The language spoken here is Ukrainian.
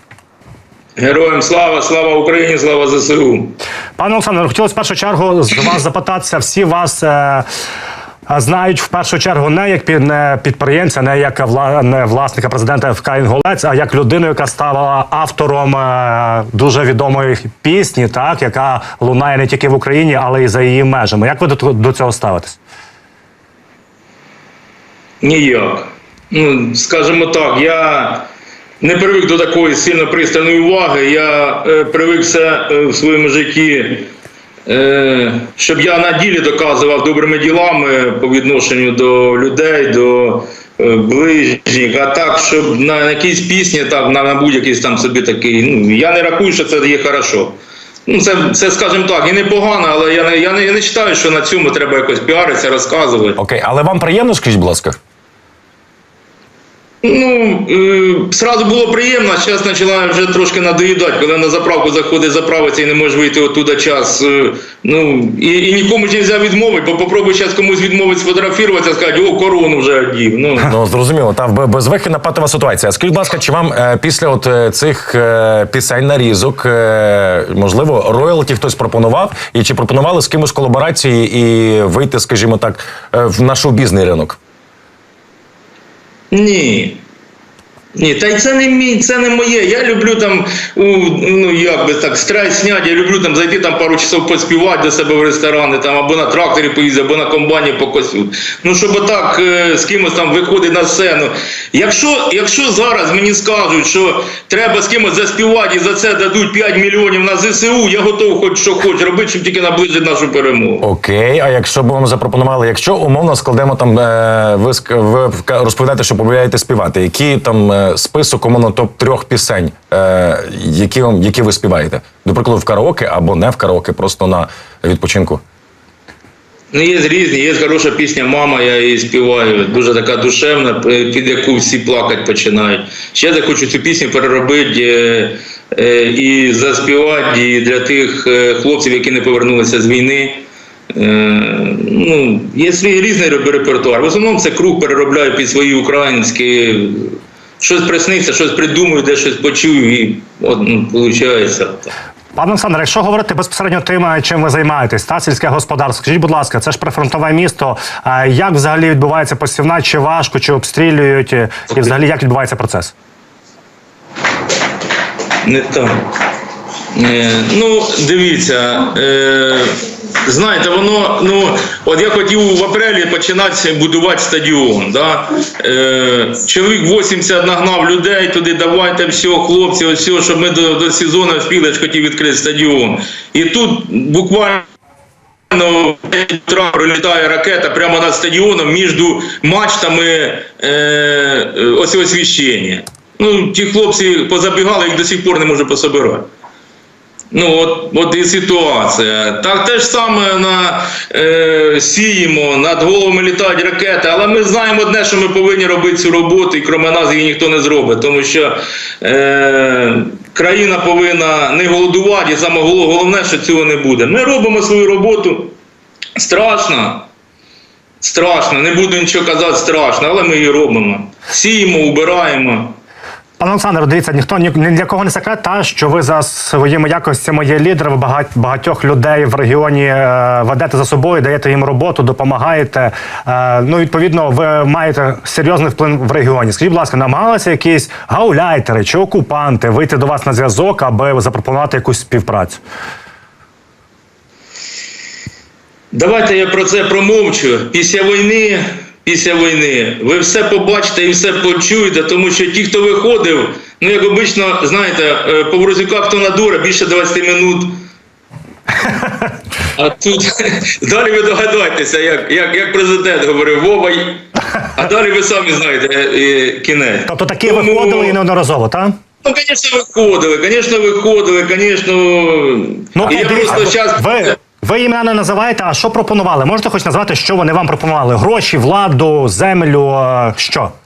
Героям слава, слава Україні, слава ЗСУ. Пане Олександр, хотілося в першу чергу з вас запитатися. Всі вас е, е, знають в першу чергу не як під, не підприємця, не як вла, не власника президента ФК Інголець, а як людину, яка стала автором е, дуже відомої пісні, так яка лунає не тільки в Україні, але й за її межами. Як ви до, до цього ставитесь? Ніяк. Ну, скажімо так, я не привик до такої сильно пристальної уваги. Я е, привик все е, в своєму житті, е, щоб я на ділі доказував добрими ділами по відношенню до людей, до е, ближніх. А так, щоб на якійсь пісні, так, на, на будь-якийсь там собі такий. Ну, я не рахую, що це є хорошо. Ну, це, це скажімо так, і непогано, але я не, я не вважаю, що на цьому треба якось піаритися, розказувати. Окей, але вам приємно, скажіть, будь ласка? Ну, сразу було приємно, зараз почала вже трошки надоїдати, коли на заправку заходить заправиться і не можеш вийти оттуда час. Е, ну, і, і нікому ж не можна відмовити, бо попробуй зараз комусь відмовити сфотографуватися, сказати, о, корону вже одів. Ну, Ну зрозуміло, та б- безвихідна патова ситуація. Скажіть, будь ласка, чи вам е, після от е, цих е, пісень нарізок, е, можливо, роялті хтось пропонував, і чи пропонували з кимось колаборації і вийти, скажімо так, е, в наш шоу-бізний ринок? Ні. Ні, та й це не мій, це не моє. Я люблю там, ну як би так, стрес зняти, я люблю там зайти там пару часов поспівати до себе в ресторани, там або на тракторі поїздити, або на комбайні покосю. Ну, щоб отак е, з кимось там виходити на сцену. Якщо, якщо зараз мені скажуть, що треба з кимось заспівати і за це дадуть 5 мільйонів на ЗСУ, я готов хоч що хоч робити, щоб тільки наблизити нашу перемогу. Окей, а якщо б вам запропонували, якщо умовно складемо там, е, ви, розповідаєте, що полюбляєте співати, які там е, список умовно топ трьох пісень, е, які, які ви співаєте? До прикладу, в караоке або не в караоке, просто на відпочинку. Ну, є різні, є хороша пісня Мама, я її співаю. Дуже така душевна, під яку всі плакати починають. Ще я хочу цю пісню переробити е, е, і заспівати і для тих е, хлопців, які не повернулися з війни. Е, ну, є свій різний репертуар. В основному це круг переробляю під свої українські. Щось присниться, щось придумаю, де щось почую, і от, ну, виходить. Пане Олександр, якщо говорити безпосередньо тим, е, чим ви займаєтесь, та сільське господарство, скажіть, будь ласка, це ж прифронтове місто. Е, Як взагалі відбувається посівна? Чи важко, чи обстрілюють? І взагалі як відбувається процес? Не там. Е, ну, дивіться, е, знаєте, воно, ну, от я хотів в апрелі починати будувати стадіон. Да? Е, чоловік 80 нагнав людей туди, давайте все, хлопці, ось щоб ми до, до сезону вспіли, ж хотів відкрити стадіон. І тут буквально. Утра прилітає ракета прямо над стадіоном між мачтами е, е, ось освіщення. Ну, ті хлопці позабігали, їх до сих пор не можу пособирати. Ну, от, от і ситуація. Так те ж саме на, е, сіємо, над головами літають ракети, але ми знаємо одне, що ми повинні робити цю роботу, і крім нас її ніхто не зробить. Тому що е, країна повинна не голодувати, і саме головне, що цього не буде. Ми робимо свою роботу. Страшно. Страшно, не буду нічого казати страшно, але ми її робимо. Сіємо, убираємо. Пане Олександр, дивіться, ніхто ні, для кого не секрет, та що ви за своїми якостями є лідером багать, багатьох людей в регіоні е, ведете за собою, даєте їм роботу, допомагаєте. Е, ну, відповідно, ви маєте серйозний вплив в регіоні. Скажіть, будь ласка, намагалися якісь гауляйтери чи окупанти вийти до вас на зв'язок, аби запропонувати якусь співпрацю? Давайте я про це промовчу. Після війни, після війни, ви все побачите і все почуєте, тому що ті, хто виходив, ну як обично, знаєте, е, по Борозюках то надура більше 20 минут. А тут далі ви догадаєтеся, як, як, як президент говорив Вова, а далі ви самі знаєте е, кінець. Тобто такі Тому- виходили і неодноразово, так? Ну, звісно, виходили, звісно, виходили, звісно. Ну, і я дивіться, просто зараз. ви, ви імена не називаєте, а що пропонували? Можете хоч назвати, що вони вам пропонували? Гроші, владу, землю, що?